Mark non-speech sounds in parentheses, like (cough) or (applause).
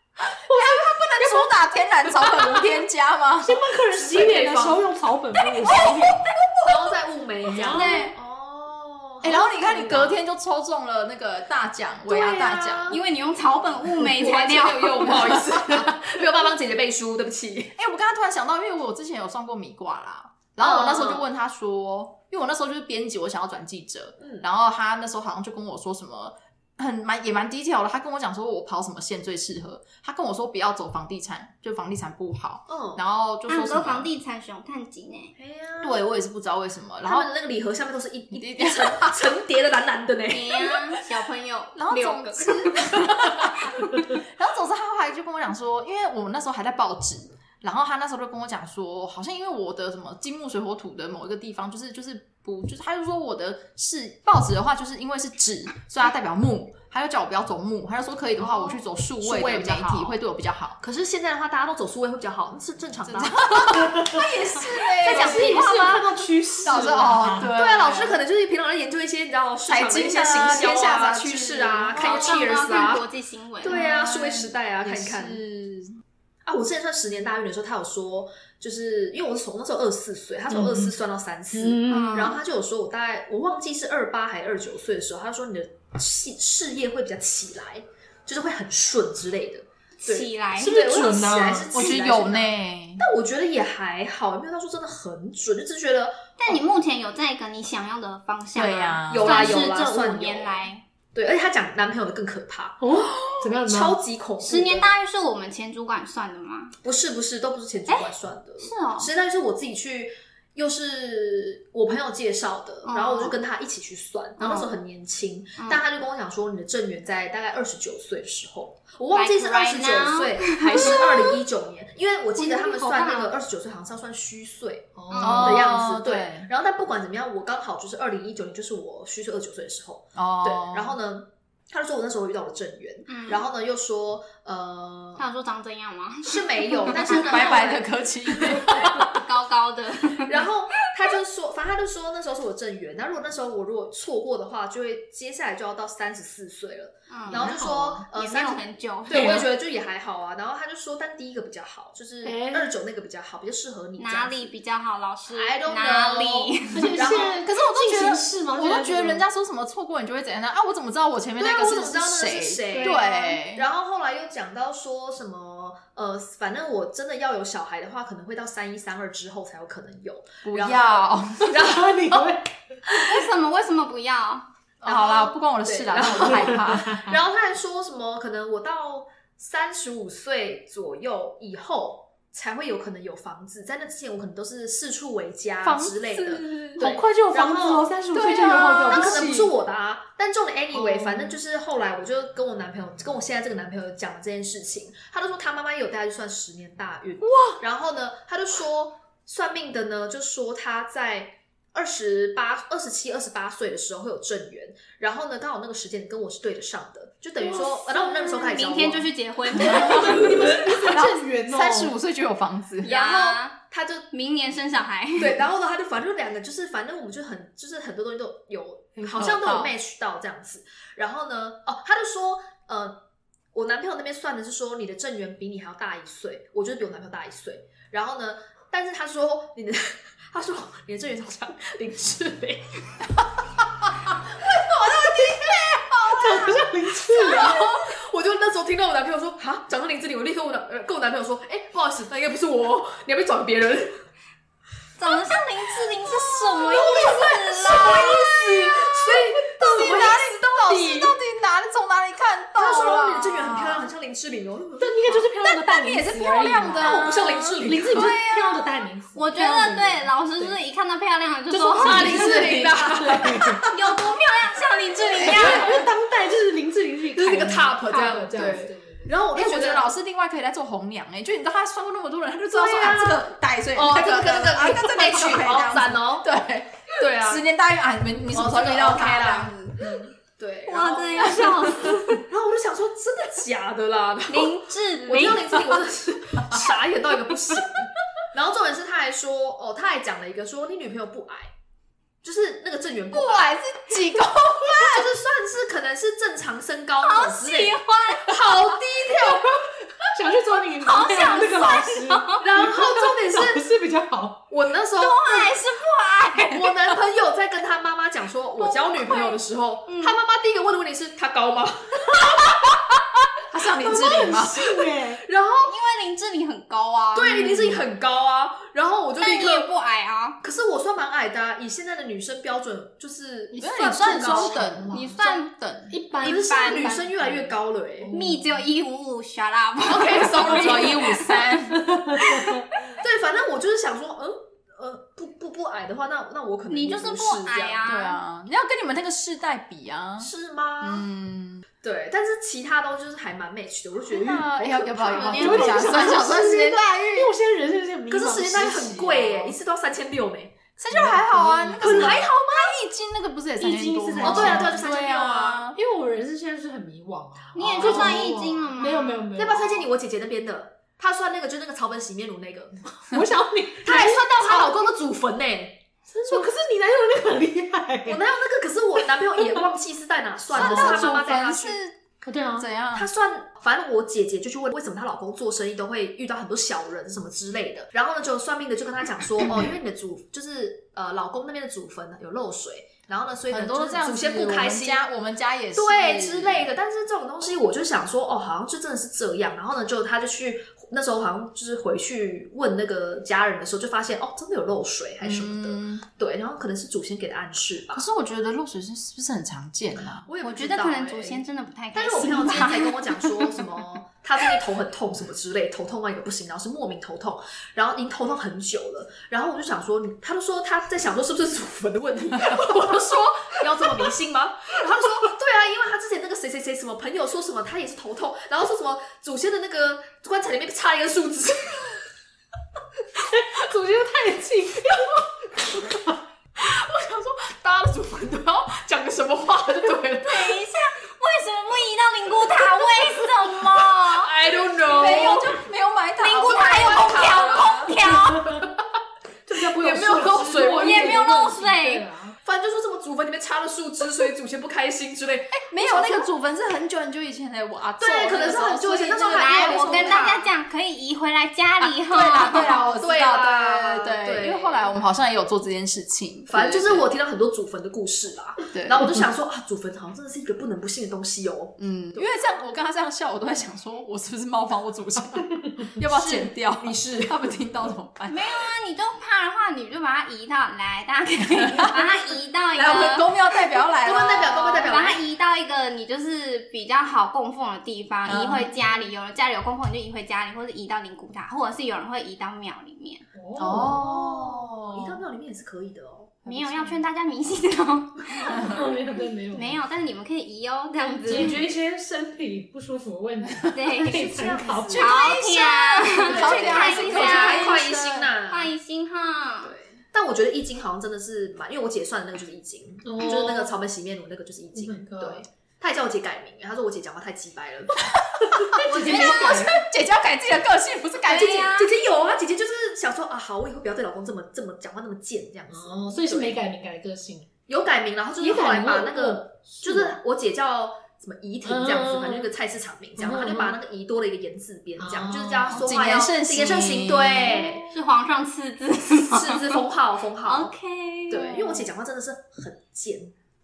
能主打天然草本无添加吗？先帮客人洗脸的时候用草本帮我洗脸，然后在雾眉这样，对，哦， (laughs) 哎、然后你看你隔天就抽中了那个大奖，维对啊亚大奖。因为你用草本雾眉材料我。完全没 (laughs) 有用，不好意思，没有办法帮姐姐背书，对不起。哎、我刚刚突然想到，因为我之前有算过米卦啦，然后我那时候就问他说，因为我那时候就是编辑，我想要转记者，嗯然后他那时候好像就跟我说什么。很蛮也蛮低调的，他跟我讲说我跑什么线最适合，他跟我说不要走房地产，就房地产不好，嗯，然后就说按什哥么啊房，地产熊探集 (laughs) 呢，哎呀，对我也是不知道为什么，然他后们的那个礼盒下面都是一一一一 (laughs) 层层叠的蓝蓝的呢。哎呀，小朋友，然后六总个，之， (laughs) 然后总之，他后来就跟我讲说，因为我们那时候还在报纸，然后他那时候就跟我讲说，好像因为我的什么金木水火土的某一个地方，就是就是不就是，他就说我的是报纸的话，就是因为是纸，所以它代表木，他就叫我不要走木，他就说可以的话，我去走数位数位的比媒较好体会对我比较好。可是现在的话，大家都走数位会比较好，是正常的啊。 (laughs) 在讲屁话吗是有看到趋势老师啊哦，对对啊，老师可能就是平常在研究一些你知道市场的一些财经啊行销天下啊、杂志趋势啊，哦看一上些班 Cheers 看啊，国际新闻，对啊，数位时代啊，看一看是啊。我之前算十年大运的时候，他有说，就是因为我是从那时候二十四岁，他从嗯二十四算到三四、嗯然后他就有说，我大概我忘记是二八还是二九岁的时候，他说你的事事业会比较起来，就是会很顺之类的。对起来，是不是哎对我想准啊起来是起来我觉得是啊有哪呢，但我觉得也还好，也没有到说真的很准，就只是觉得但你目前有在一个你想要的方向对呀啊，有算啦是有啦算这有五年来，对，而且她讲男朋友的更可怕，哦，怎么样？怎么样超级恐怖的。十年大运是我们前主管算的吗？不是不是，都不是前主哎管算的，是哦，实在是我自己去，又是我朋友介绍的，嗯然后我就跟他一起去算，然后那哦时候很年轻，嗯但他就跟我讲说，你的正缘在大概二十九岁的时候，我忘记是 Like 二 right 十九岁还是二零一九年，因为我记得他们我觉算那得好个棒二十九岁好像是要算虚岁。哦的样哦子，对对。然后但不管怎么样，我刚好就是二零一九年，就是我虚岁二十九岁的时候，哦，对。然后呢，他就说我那时候遇到了正缘，嗯然后呢又说呃哦他有说长怎样吗？ (laughs) 是没有，但是呢白白后来 (laughs) 的科技，高高的，然后他就说，反正他就说那时候是我正缘，那如果那时候我如果错过的话，就会接下来就要到三十四岁了。嗯然后就说，呃，也没有三十。很啊久，对，我也觉得就也还好啊。然后他就说，但第一个比较好，就是哎二十九那个比较好，比较适合你。哪里比较好，老师 I don't know 哪里？而且然后现在可是我都觉得进行式吗？我都觉得人家家说什么错过你就会怎样啊？我怎么知道我前面那对啊个我怎么知道那个谁？是谁啊对对，然后后来又讲到说什么，呃，反正我真的要有小孩的话，可能会到三一三二之后才有可能有。不然要。后然后你会为什么？为什么不要？啊好啦，不关我的事啦，对但我就害怕。然后他还说什么，可能我到三十五岁左右以后才会有可能有房子，在那之前我可能都是四处为家房之类的。好对快就有房子然了，后三十五对啊岁就有好那了，可能不起是我的啊，但重点 anyway，、哦反正就是后来我就跟我男朋友，跟我现在这个男朋友讲了这件事情，他就说他妈妈也有带他去算十年大运，哇！然后呢，他就说算命的呢，就说他在二十八、二十七、二十八岁的时候会有正缘，然后呢，刚好那个时间跟我是对得上的，就等于说，呃，那我们那个时候开始明交往天就去结婚， (laughs) 啊然后远哦，三十 (laughs) 五岁就有房子，然后呀他就明年生小孩，对，然后呢，他就反正就两个就是反正我们就很就是很多东西都有很好像都有好到 match 到这样子。然后呢，哦，他就说呃，我男朋友那边算的是说你的正缘比你还要大一岁，我就是比我男朋友大一岁。然后呢，但是他说你的 (laughs) 他说你的正缘好像 (laughs) 林志玲，长得像林志玲，我就那时候听到我男朋友说啊，长到林志玲，我立刻我男呃跟我男朋友说，哎、不好意思，那应该不是我哦，你要不要转给别人？ (laughs) 长得像林志玲是什么意思啦？所以到底哪里老师到底哪里从哪里看到啊？他说你的正缘很漂亮，很像林志玲哦。但应该就是漂亮的代名词但你也是而已嘛，漂亮的啊但我不像林志玲，林志玲就是漂亮的代名词。我觉漂亮得的对，老师就是一看到漂亮的就就说说哇啊林林志 (laughs) 志玲玲的，有多漂亮，像林志玲一因样。为因为当代就是林志玲自己就是那个开的 top 这样这样对子。然后我我就就觉觉得得老师另外可以来做红娘哎，就你知道他算过那么多人，他就知道说对啊啊这个大一岁，哦，他这个跟跟这个啊跟这个 H 好赞哦，哦，对，对啊十，年大运啊，你们你什么时候遇到他啦？对。(laughs) 然哇，后真的要笑死！然后我就想说，真的假的啦？林志我玲听到林志玲，我真的是傻眼到一个不行。然后重点是，他还说，哦，他还讲了一个说，你女朋友不矮，就是那个郑源不矮，过来是几公就是算是可能是正常身高那种之类喜的。欢，好低调。想去做你好想那个老师，然后重点老是师比较好，我那时候嗯还是不矮？ (laughs) 我男朋友在跟他妈妈讲说，我交女朋友的时候，他妈妈第一个问的问题是他高吗？ (laughs) 他像林志玲吗？是哎，然后因为林志玲很高啊，对，林志颖很高啊，然后我就但立你也刻，不矮啊，可是我算蛮矮的啊、以现在的女生标准就是啊你不算高中等嘛，你算中 (laughs) 等，一般可是现在女生越来越高了哎、密只有一五五，shut up。只有 OK，sorry，一五三，对，反正我就是想说，嗯呃，不不不矮的话，那那我可能你也就是不不这矮样啊 (laughs) 对啊，你要跟你们那个世代比啊，是吗？嗯。对，但是其他东西就是还蛮 match 的，我就觉得嗯那要要不要要不有要点讲不算讲算时间大因运？为我现在人生有点迷茫可是时间单很贵哎、一时期次都要三千六呢。三千六还好啊，那个很还好吗？易经那个不是也三易经千多是吗？ 3000哦对啊对啊就3000六啊哦，因为我人生现在就是很迷惘啊。你也去算易经了吗没有没有没有，嗯要不要推荐你我姐姐那边的？她算那个就那个草本洗面乳那 (laughs) 个， (laughs) 我想你，她还算到她老公的祖坟呢、我可是你男友那个很厉害我哪有那个？可是我男朋友也忘记是在哪算的，算是到他祖妈妈带他坟去。是欸，对啊，怎样她？算，反正我姐姐就去问为什么她老公做生意都会遇到很多小人什么之类的。 (coughs) 然后呢，就算命的就跟她讲说，哦，因为你的祖就是呃老公那边的祖坟呢有漏水，然后呢，所以呢，很多都就是这样祖子。先不开心，我们家我们家也是对之类的。但是这种东西，我就想说，哦，好像就真的是这样。然后呢，就他就去那时候好像就是回去问那个家人的时候，就发现哦，真的有漏水还是什么的。嗯对，然后可能是祖先给的暗示吧可。是我觉得漏水是是不是很常见啊？我也不我觉知得道可能欸祖先真的不太但开是我朋心啊友之前 (laughs) 吧。才跟我讲说什么，他最近头很痛什么之类，头痛到一个不行，然后是莫名头痛，然后已经头痛很久了，然后我就想说，你他就说他在想说是不是祖坟的问题， (laughs) 我就说你要这么迷信吗？然后他就说对啊，因为他之前那个谁谁谁什么朋友说什么他也是头痛，然后说什么祖先的那个棺材里面插一根树枝， (laughs) 祖先太近， (laughs) 大家的祖坟都要讲个什么话就对了等一下，为什么不移到灵骨塔？为什 (laughs) 么？ ，I don't know，没有就没有买塔，灵骨塔有空调，空调就比较不会也没有漏水问题也没有漏水对啊反正就说什么祖坟里面插了树枝，所以祖先不开心之类，没有那个祖坟是很久很久以前的我阿对可能是很久以前那时候还没有来，我跟大家讲，可以移回来家里哈、对啦对啦，我知对啦道，对对对对，因为后来我们好像也有做这件事情，反正就是我听到很多祖坟的故事啦，对，对然后我就想说啊，祖坟好像真的是一个不能不信的东西哦。嗯，因为这样我跟他这样笑，我都在想说，我是不是冒犯我祖先？ (laughs) 要不要剪掉？你是他们听到怎么办？没有啊，你就怕的话，你就把它移到来，大家可以 (laughs) 把它移到一来，我们个，公庙代表来了，公庙代表公庙代表把它移到一个你就是比较好供奉的地方，嗯移回家里。有人家里有供奉，你就移回家里，或者移到灵骨塔，或者是有人会移到庙里面。哦，移到哦，庙里面也是可以的哦。没有要劝大家迷信哦，没有对嗯没有没有，但是你们可以移哦，这样子。解决一些身体不舒服的问题，可以 (laughs) 对，参好考天，早点看还一下我是一去下看快医心呐。欢迎新号。但我觉得易经好像真的是蛮，因为我姐算的那个就是易经，哦就是那个草本洗面乳那个就是易经。 Oh my god 对，她也叫我姐改名，她说我姐讲话太鸡掰了。我觉姐姐要改自己的个性，不是改姐自姐己。哎姐姐有啊，姐姐就是想说啊，好，我以后不要对老公这么这么讲话那么贱这样子。哦，所以是没改名改个性，有改名，然后就是后来把那个就就是我姐叫什么怡婷这样子，嗯反正一个菜市场名这样，嗯她就把那个怡多了一个言字边，这样哦就是叫她说谨话言要慎谨言慎行，行对，是皇上赐字 (laughs) 是字封号封哦号。 ，OK，对，因为我姐讲话真的是很贱，